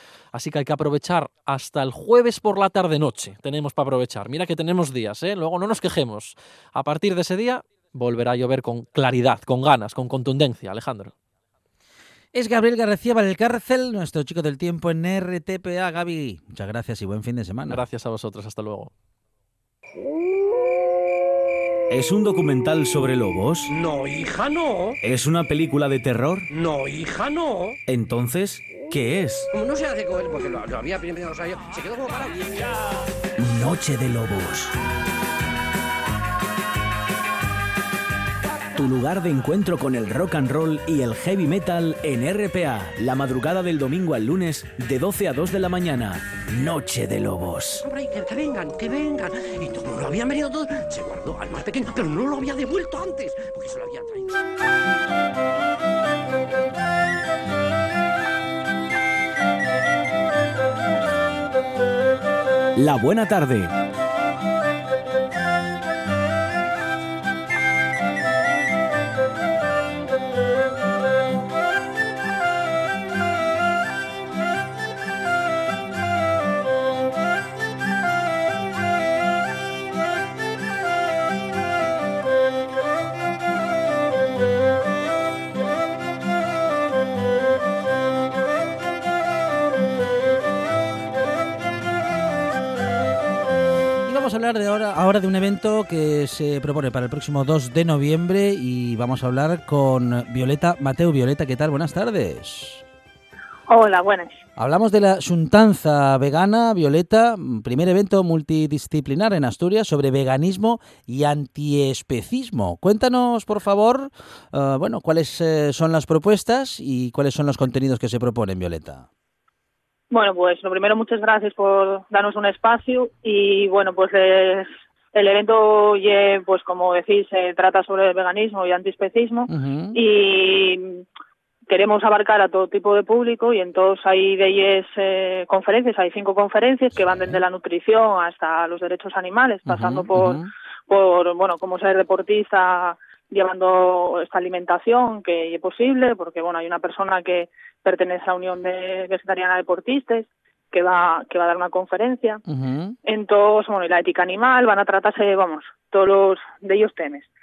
Así que hay que aprovechar hasta el jueves por la tarde-noche. Tenemos para aprovechar. Mira que tenemos días, ¿eh? Luego no nos quejemos. A partir de ese día volverá a llover con claridad, con ganas, con contundencia, Alejandro. Es Gabriel García Valcárcel, nuestro chico del tiempo en RTPA. Gaby, muchas gracias y buen fin de semana. Gracias a vosotros. Hasta luego. ¿Es un documental sobre lobos? No, hija, no. ¿Es una película de terror? No, hija, no. Entonces, ¿qué es? No se hace con él porque lo, lo había primero, o sea, yo- se quedó como parado. Noche de Lobos. Tu lugar de encuentro con el rock and roll y el heavy metal en RPA, la madrugada del domingo al lunes de 12 a 2 de la mañana. Noche de Lobos. Hombre, que, que vengan, que vengan. Y como lo habían venido todos, se guardó al más pequeño, pero no lo había devuelto antes, porque se lo había traído. La buena tarde. Hablar de ahora, ahora de un evento que se propone para el próximo 2 de noviembre y vamos a hablar con Violeta Mateo. Violeta, ¿qué tal? Buenas tardes. Hola, buenas. Hablamos de la Suntanza Vegana, Violeta, primer evento multidisciplinar en Asturias sobre veganismo y antiespecismo. Cuéntanos, por favor, eh, bueno, cuáles eh, son las propuestas y cuáles son los contenidos que se proponen, Violeta. Bueno, pues lo primero, muchas gracias por darnos un espacio y bueno, pues es- el evento, pues como decís, se trata sobre el veganismo y antiespecismo Ujú. y queremos abarcar a todo tipo de público y entonces hay de ellas eh, conferencias, hay cinco conferencias que van desde la nutrición hasta los derechos animales, pasando por, por, bueno, cómo ser deportista llevando esta alimentación que es posible, porque bueno, hay una persona que pertenece a la Unión de Vegetariana de Deportistas que va, que va a dar una conferencia. Ujú. Entonces, bueno, y la ética animal van a tratarse, vamos, todos los de ellos temas.